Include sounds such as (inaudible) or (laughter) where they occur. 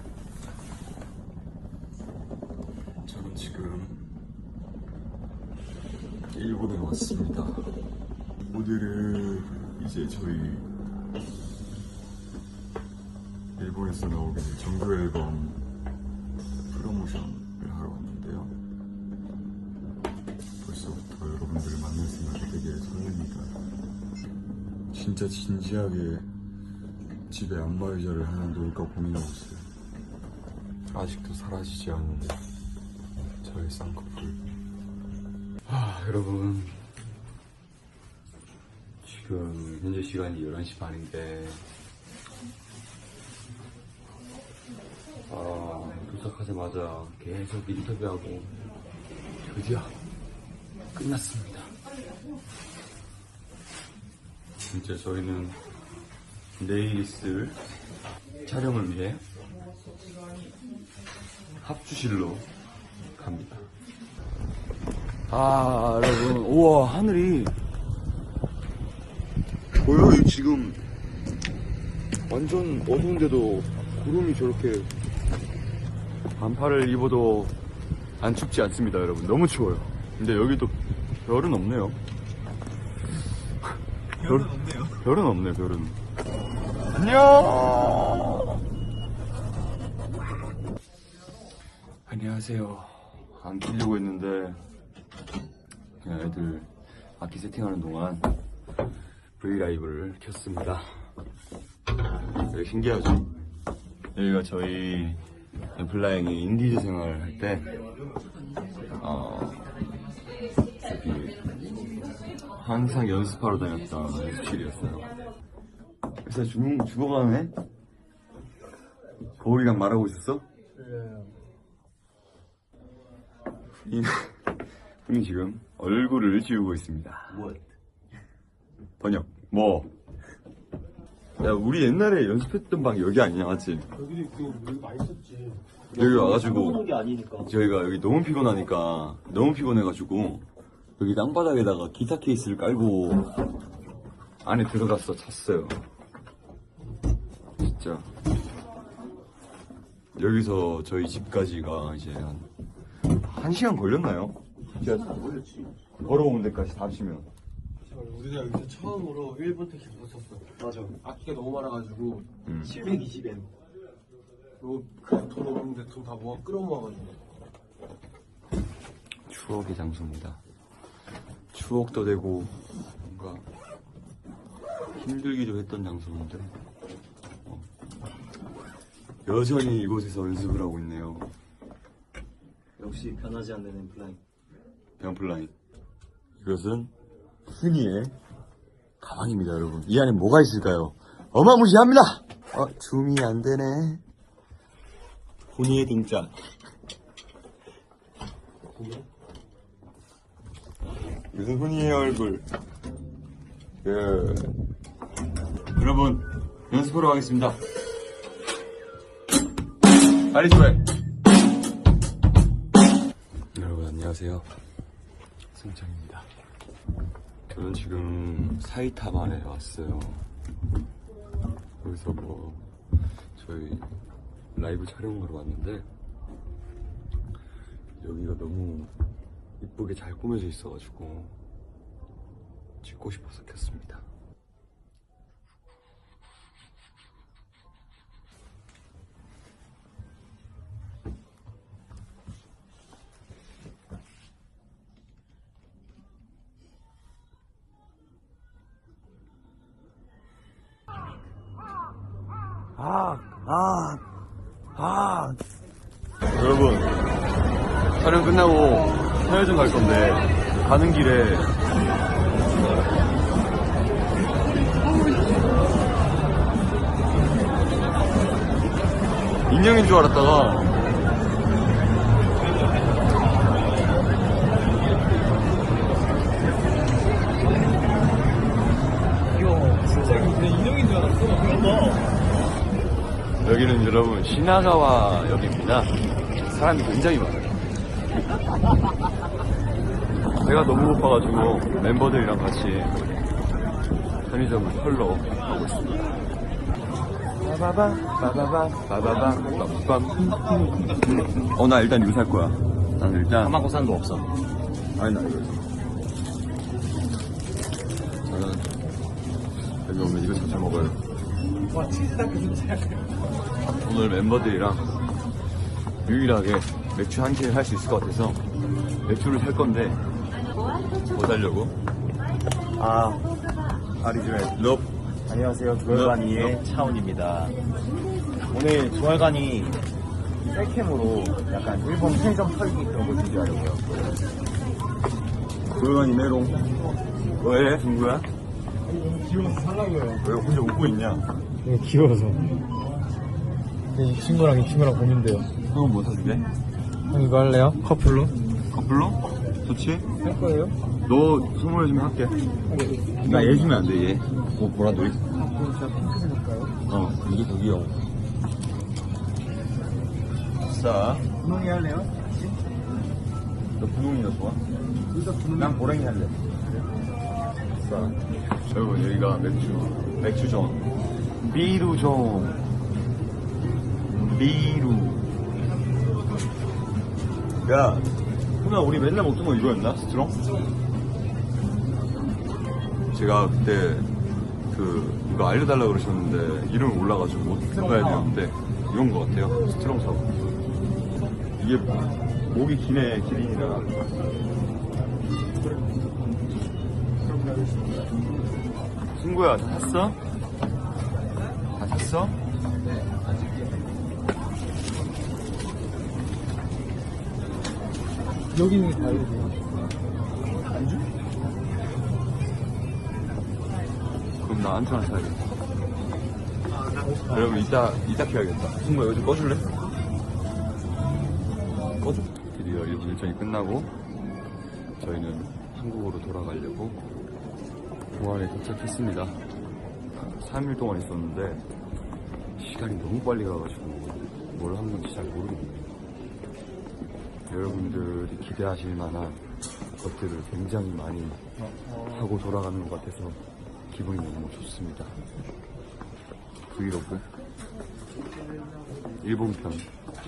일본에 왔습니다. 오늘은 이제 저희 일본에서 나오게 된 정규 앨범 프로모션을 하러 왔는데요. 벌써부터 여러분들을 만날 생각이 되게 설렙니다. 진짜 진지하게 집에 안마의자를 하나 놓을까 고민하고 있어요. 아직도 사라지지 않은 저의 쌍꺼풀. 아, 여러분. 지금 현재 시간이 11시 반인데, 아, 도착하자마자 계속 인터뷰하고, 드디어 끝났습니다. 진짜 저희는 내일 있을 촬영을 위해 합주실로 갑니다. 아, 여러분, 우와, 하늘이. 보여요? 이 지금 완전 어두운데도 구름이 저렇게 반팔을 입어도 안 춥지 않습니다, 여러분. 너무 추워요. 근데 여기도 별은 없네요. 별은 없네요. 별은 없네, 별은. 안녕! 안녕하세요. 안 키려고 했는데, 그냥 애들 악기 세팅하는 동안 브이라이브를 켰습니다. 되게 신기하죠? 여기가 저희 엠플라잉이 인디즈 생활 할 때, 어, 항상 연습하러 다녔던 연습실이었어요. 그래서 죽, 죽어가네? 거울이랑 말하고 있었어? (laughs) 훈 이, 훈이 지금 얼굴을 지우고 있습니다. 뭐? 번역. 뭐? 야, 우리 옛날에 연습했던 방이 여기 아니냐, 맞지? 여기 그 여기 많이 썼지. 여기 와가지고, 게 아니니까. 저희가 여기 너무 피곤하니까, 너무 피곤해가지고, 여기 땅바닥에다가 기타 케이스를 깔고, 안에 들어가서 잤어요. 진짜. 여기서 저희 집까지가 이제 한, 한 시간 걸렸나요? 진짜. 걸어오는 데까지 다 합치면. 우리가 여기서 처음으로 1번 택시 붙었어. 맞아. 악기가 너무 많아가지고 음. 720엔. 그돈 없는데 돈 다 모아 끌어모아가지고 추억의 장소입니다. 추억도 되고 뭔가 힘들기도 했던 장소인데 어, 여전히 이곳에서 연습을 하고 있네요. 역시 변하지 않는 엠플라잉. 병플라인. 이것은 흔히의 가방입니다, 여러분. 이 안에 뭐가 있을까요? 어마무시합니다. 어, 줌이 안 되네. 훈이의 등짝. 이것은 훈이의 얼굴. 그 여러분 연습하러 가겠습니다. 빨리 좀 해. 여러분 안녕하세요. 승창입니다. 저는 지금 사이타마에 왔어요. 여기서 뭐 저희 라이브 촬영하러 왔는데 여기가 너무 이쁘게 잘 꾸며져 있어가지고 찍고 싶어서 켰습니다. 아, 아, 아. 여러분, 촬영 끝나고 편의점 갈 건데, 가는 길에, 인형인 줄 알았다가, 여기는 여러분 시나가와 역입니다. 사람이 굉장히 많아요. 제가 너무 고파가지고 멤버들이랑 같이 편의점을 털러 가고 있습니다. 바바바 바바바 바바바 빰빰 어나 일단 이거 살 거야 난 일단 하마고산도 없어 아니 나 이거 저는 여기 오면 이거 자주 먹어요 와 치즈 다크 진짜 오늘 멤버들이랑 유일하게 맥주 한 캔을 할 수 있을 것 같아서 맥주를 살 건데 뭐 사려고? 아, 아리즈맨. 럽 안녕하세요. 조혈관이의 차훈입니다. 오늘 조혈관이 셀캠으로 약간 일본 편의점 털기 그런 거 준비하려고요. 조용한 이메롱 왜 친구야? 귀여워서 살라고요 왜 혼자 웃고 있냐? 이거 귀여워서 이 친구랑 이 친구랑 고민돼요 형은 뭐 사줄게? 형 이거 할래요? 커플로? 커플로? 좋지? 할 거예요? 너 선물 해주면 할게 나 얘 주면 안 돼 얘. 뭐 보라돌이? 그럼 제가 핑크색 할까요? 어 이게 더 귀여워 자, 분홍이 할래요? 너 분홍이 더 좋아? 이거 분홍이 난 보랭이 할래. 자, 여러분 여기가 맥주, 맥주점, 비루점, 비루. 야, 훈아 우리 맨날 먹던 거 이거였나? 스트롱? 제가 그때 그 이거 알려달라 그러셨는데 이름 이 몰라가지고 못 들어가야 되는데 이런 거 같아요. 스트롱 사고. 이게 목이 기네 기린이라. 친구야, 다 샀어? 다 샀어? 여기 있는 게 다르세요 안주? 그럼 나 안주 하나 사야겠다. 여러분, 이따, 이따 켜야겠다. 친구야, 이거 좀 꺼줄래? 꺼줘. 드디어 일본 일정이 끝나고, 저희는 한국으로 돌아가려고 공항에 도착했습니다. 3일 동안 있었는데, 시간이 너무 빨리 가가지고, 뭘 한 건지 잘 모르겠네요. 여러분들이 기대하실 만한 것들을 굉장히 많이 하고 돌아가는 것 같아서 기분이 너무 좋습니다. 브이로그 일본 편